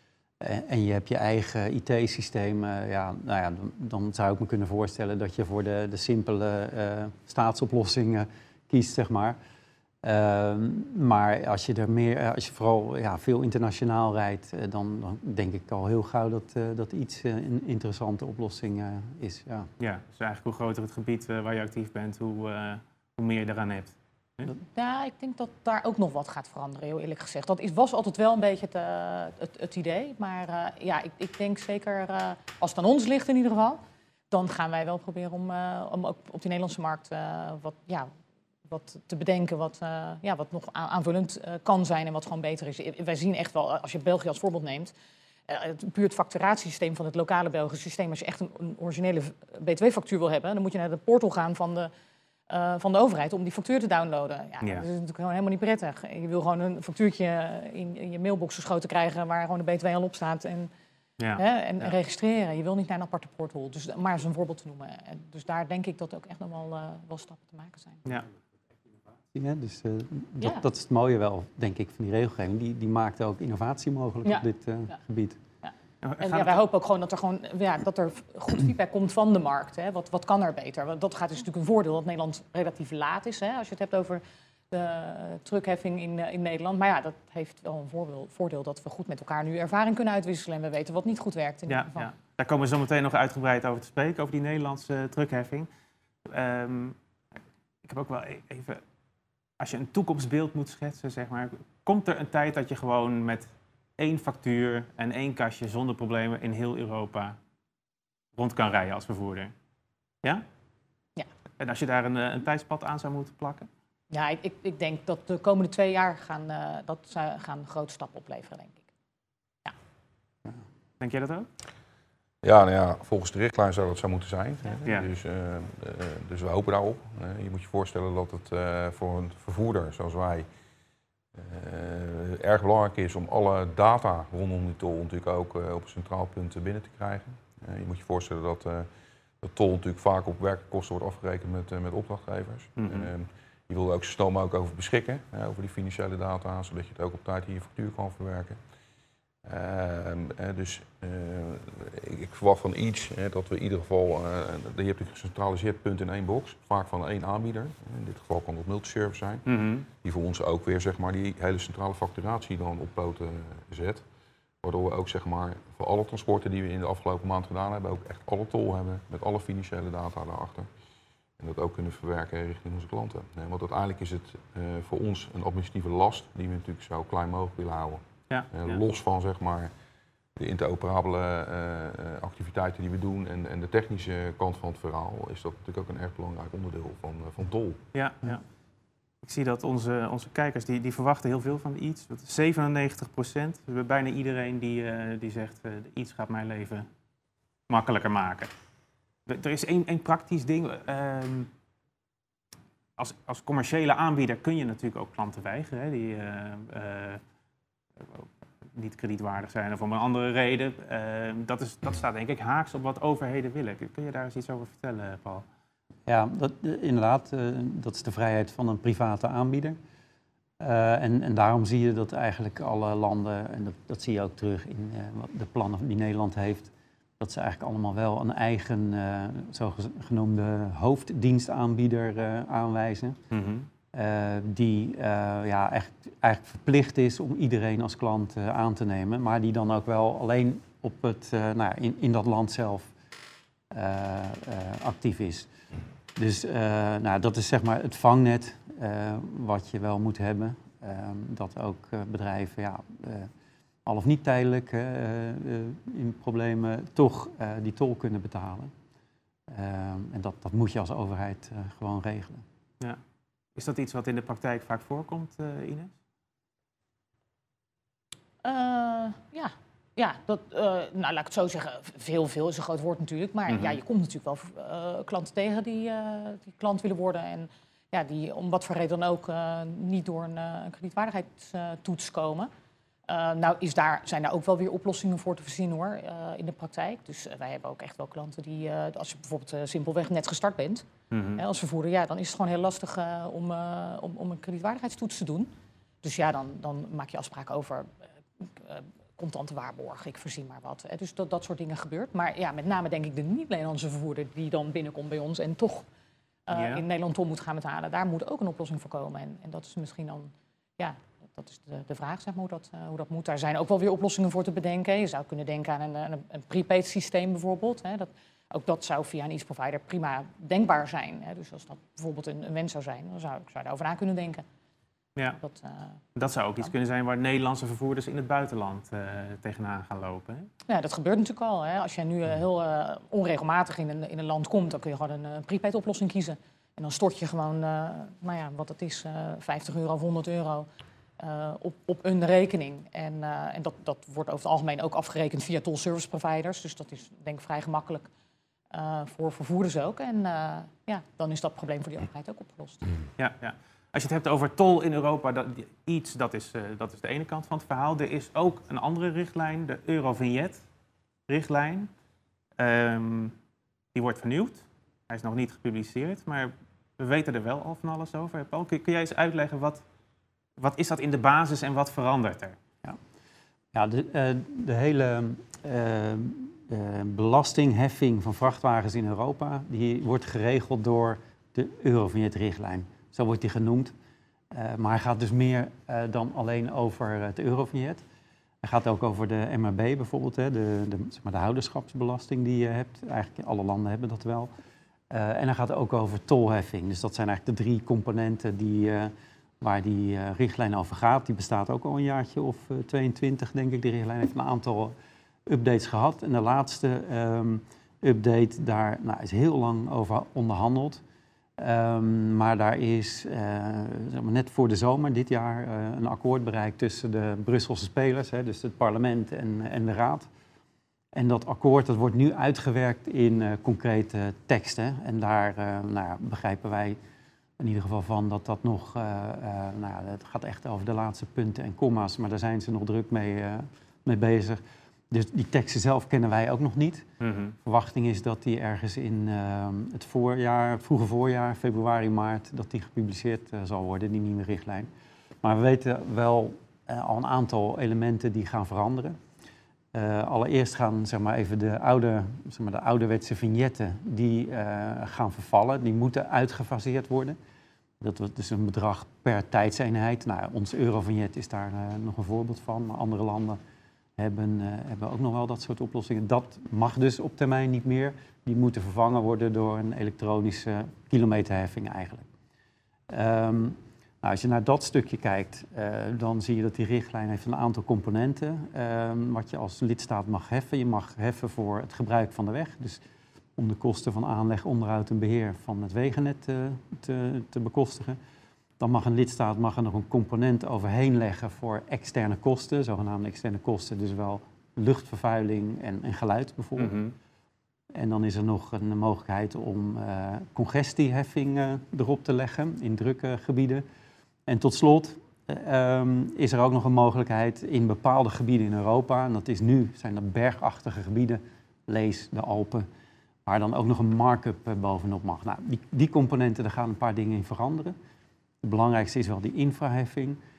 en, en je hebt je eigen IT-systeem, ja, nou ja, dan, dan zou ik me kunnen voorstellen dat je voor de, de simpele eh, staatsoplossingen kiest, zeg maar. Ehm, maar als je er meer, eh, als je vooral ja, veel internationaal rijdt, eh, dan, dan denk ik al heel gauw dat, eh, dat iets een interessante oplossing eh, is. Ja. Ja, dus eigenlijk hoe groter het gebied waar je actief bent, hoe, eh, hoe meer je eraan hebt. Ja, ik denk dat daar ook nog wat gaat veranderen, heel eerlijk gezegd. Dat is, was altijd wel een beetje het, het, het idee. Maar eh, ja, ik, ik denk zeker, eh, als het aan ons ligt in ieder geval, dan gaan wij wel proberen om, eh, om ook op die Nederlandse markt eh, wat, ja, wat te bedenken wat, eh, ja, wat nog aan- aanvullend eh, kan zijn en wat gewoon beter is. Wij zien echt wel, als je België als voorbeeld neemt, eh, het, puur het facturatiesysteem van het lokale Belgische systeem. Als je echt een, een originele btw-factuur wil hebben, dan moet je naar de portal gaan van de, eh, van de overheid om die factuur te downloaden. Ja, Ja. Dat is natuurlijk gewoon helemaal niet prettig. Je wil gewoon een factuurtje in, in je mailbox geschoten krijgen waar gewoon de btw al op staat en, Ja. hè, en Ja. registreren. Je wil niet naar een aparte portal. Dus maar eens een voorbeeld te noemen. En Dus daar denk ik dat ook echt nog wel, eh, wel stappen te maken zijn. Ja. Dus eh, dat, Ja. dat is het mooie wel, denk ik, van die regelgeving. Die, die maakt ook innovatie mogelijk Ja. op dit eh, Ja. gebied. En ja, wij hopen ook gewoon dat er, gewoon, ja, dat er goed feedback komt van de markt. Hè. Wat, wat kan er beter? Want dat gaat is natuurlijk een voordeel dat Nederland relatief laat is. Hè, als je het hebt over de truckheffing in, eh, in Nederland. Maar ja, dat heeft wel een voordeel, voordeel dat we goed met elkaar nu ervaring kunnen uitwisselen. En we weten wat niet goed werkt in Ja, ieder geval. ja. Daar komen we zo meteen nog uitgebreid over te spreken, over die Nederlandse truckheffing. Ehm, ik heb ook wel e- even, als je een toekomstbeeld moet schetsen, zeg maar, komt er een tijd dat je gewoon met één factuur en één kastje zonder problemen in heel Europa rond kan rijden als vervoerder? Ja? Ja. En als je daar een, eh, een tijdspad aan zou moeten plakken? Ja, ik, ik, ik denk dat de komende twee jaar gaan, eh, dat gaan een grote stap opleveren, denk ik. Denk jij dat ook? Ja, nou ja, volgens de richtlijn zou dat zo moeten zijn. Ja. Dus, eh, eh, dus we hopen daarop. Eh, je moet je voorstellen dat het eh, voor een vervoerder zoals wij eh, erg belangrijk is om alle data rondom die tol natuurlijk ook eh, op een centraal punt binnen te krijgen. Eh, je moet je voorstellen dat eh, de tol natuurlijk vaak op werkkosten wordt afgerekend met, met opdrachtgevers. Mhm. Eh, je wil er ook zo snel mogelijk over beschikken, over die financiële data, zodat je het ook op tijd in je factuur kan verwerken. Ehm, eh, dus eh, ik, verwacht van iets dat we in ieder geval, eh, je hebt een gecentraliseerd punt in één box, vaak van één aanbieder. In dit geval kan dat multiservice zijn, Mhm. die voor ons ook weer zeg maar, die hele centrale facturatie dan op poten zet. Waardoor we ook zeg maar, voor alle transporten die we in de afgelopen maand gedaan hebben, ook echt alle tol hebben met alle financiële data daarachter. En dat ook kunnen verwerken richting onze klanten. Nee, want uiteindelijk is het eh, voor ons een administratieve last die we natuurlijk zo klein mogelijk willen houden. Ja, Eh, ja. Los van zeg maar, de interoperabele eh, eh, activiteiten die we doen en, en de technische kant van het verhaal, is dat natuurlijk ook een erg belangrijk onderdeel van, van Tol. Ja, ja. Ik zie dat onze, onze kijkers die, die verwachten heel veel van iets. 97 procent. We hebben bijna iedereen die, eh, die zegt eh iets gaat mijn leven makkelijker maken. Er is één, één praktisch ding. ehm, als, als commerciële aanbieder kun je natuurlijk ook klanten weigeren. Hè, die eh, eh, niet kredietwaardig zijn of om een andere reden. Ehm, dat, is, dat staat denk ik haaks op wat overheden willen. Kun je daar eens iets over vertellen, Paul? Ja, dat, eh, inderdaad, eh, dat is de vrijheid van een private aanbieder. Eh, en, en daarom zie je dat eigenlijk alle landen, en dat, dat zie je ook terug in eh, de plannen die Nederland heeft, dat ze eigenlijk allemaal wel een eigen eh, zogenoemde hoofddienstaanbieder eh, aanwijzen. eh, die eh, ja, echt, eigenlijk verplicht is om iedereen als klant eh, aan te nemen, maar die dan ook wel alleen op het, eh, nou, ja, in, in dat land zelf eh, eh, actief is. Dus eh, nou, dat is zeg maar het vangnet eh, wat je wel moet hebben. Ehm, dat ook eh, bedrijven, ja, eh, al of niet tijdelijk eh, eh, in problemen, toch eh, die tol kunnen betalen. Ehm, en dat, dat moet je als overheid eh, gewoon regelen. Is dat iets wat in de praktijk vaak voorkomt, eh Ines? Eh, ja, ja dat, eh, nou laat ik het zo zeggen, veel, veel is een groot woord natuurlijk. Maar Mhm. ja, je komt natuurlijk wel klanten tegen die, die klant willen worden. En ja, die om wat voor reden dan ook niet door een, een kredietwaardigheidstoets komen. Eh, nou is daar, zijn daar ook wel weer oplossingen voor te voorzien hoor, eh, in de praktijk. Dus eh, wij hebben ook echt wel klanten die, als je bijvoorbeeld simpelweg net gestart bent, Mhm. hè, als vervoerder, ja, dan is het gewoon heel lastig om, om, om een kredietwaardigheidstoets te doen. Dus ja, dan, dan maak je afspraken over contante waarborg, ik voorzie maar wat. Hè. Dus dat, dat soort dingen gebeurt. Maar ja, met name denk ik de niet-Nederlandse vervoerder die dan binnenkomt bij ons en toch in Nederland om moet gaan betalen, daar moet ook een oplossing voor komen. En, en dat is misschien dan, ja, dat is de, de vraag, zeg maar, hoe dat, eh, hoe dat moet. Daar zijn ook wel weer oplossingen voor te bedenken. Je zou kunnen denken aan een, eh, een, een prepaid systeem bijvoorbeeld. Hè. Dat, ook dat zou via een iets provider prima denkbaar zijn. Hè. Dus als dat bijvoorbeeld een, een wens zou zijn, dan zou ik zou daarover na kunnen denken. Ja, Dat, eh, dat zou ook iets kunnen zijn waar Nederlandse vervoerders in het buitenland tegenaan gaan lopen. Hè? Ja, dat gebeurt natuurlijk al. Hè. Als jij nu heel onregelmatig in een, in een land komt, dan kun je gewoon een prepaid oplossing kiezen. En dan stort je gewoon, nou ja, wat het is, eh 50 euro of 100 euro eh, op, op een rekening. En, eh, en dat, dat wordt over het algemeen ook afgerekend via toll service providers. Dus dat is denk ik vrij gemakkelijk eh, voor vervoerders ook. En eh, ja, dan is dat probleem voor die overheid ook opgelost. Ja, ja. Als je het hebt over tol in Europa, dat, iets, dat is, eh, dat is de ene kant van het verhaal. Er is ook een andere richtlijn, de Eurovignet-richtlijn. Ehm, die wordt vernieuwd. Hij is nog niet gepubliceerd, maar we weten er wel al van alles over. Paul, kun, kun jij eens uitleggen wat, wat is dat in de basis en wat verandert er? Ja, de, eh, de hele eh, eh, belastingheffing van vrachtwagens in Europa, die wordt geregeld door de Eurovignet-richtlijn. Zo wordt die genoemd. Maar hij gaat dus meer dan alleen over het Eurovignet. Hij gaat ook over de MRB bijvoorbeeld, hè, de, de, zeg maar de houderschapsbelasting die je hebt. Eigenlijk alle landen hebben dat wel. En hij gaat ook over tolheffing. Dus dat zijn eigenlijk de drie componenten die, waar die eh, richtlijn over gaat. Die bestaat ook al een jaartje of eh, 22, denk ik. Die richtlijn heeft een aantal updates gehad. En de laatste ehm, update, daar nou, is heel lang over onderhandeld. Ehm, maar daar is eh, zeg maar net voor de zomer dit jaar een akkoord bereikt tussen de Brusselse spelers, hè, dus het parlement en, en de raad. En dat akkoord dat wordt nu uitgewerkt in concrete teksten. En daar nou begrijpen wij in ieder geval van dat dat nog, eh, eh, nou ja, het gaat echt over de laatste punten en comma's, maar daar zijn ze nog druk mee, eh, mee bezig. Dus die teksten zelf kennen wij ook nog niet. Verwachting is dat die ergens in eh, het voorjaar, vroege voorjaar, februari, maart, dat die gepubliceerd zal worden, die nieuwe richtlijn. Maar we weten wel al een aantal elementen die gaan veranderen. Eh, allereerst gaan zeg maar, even de, oude, zeg maar, de ouderwetse vignetten die, eh, gaan vervallen. Die moeten uitgefaseerd worden. Dat wordt dus een bedrag per tijdseenheid. Nou, ons eurovignet is daar eh, nog een voorbeeld van. Maar andere landen hebben, hebben ook nog wel dat soort oplossingen. Dat mag dus op termijn niet meer. Die moeten vervangen worden door een elektronische kilometerheffing eigenlijk. Ehm, nou, als je naar dat stukje kijkt, eh, dan zie je dat die richtlijn heeft een aantal componenten ehm, wat je als lidstaat mag heffen. Je mag heffen voor het gebruik van de weg, dus om de kosten van aanleg, onderhoud en beheer van het wegennet eh, te, te bekostigen. Dan mag een lidstaat mag er nog een component overheen leggen voor externe kosten, zogenaamde externe kosten, dus wel luchtvervuiling en, en geluid bijvoorbeeld. Mhm. En dan is er nog een mogelijkheid om eh, congestieheffing eh, erop te leggen in drukke gebieden. En tot slot eh, ehm, is er ook nog een mogelijkheid in bepaalde gebieden in Europa, en dat is nu, zijn dat bergachtige gebieden, lees de Alpen, waar dan ook nog een markup eh, bovenop mag. Nou, die, die componenten, daar gaan een paar dingen in veranderen. Het belangrijkste is wel die infraheffing.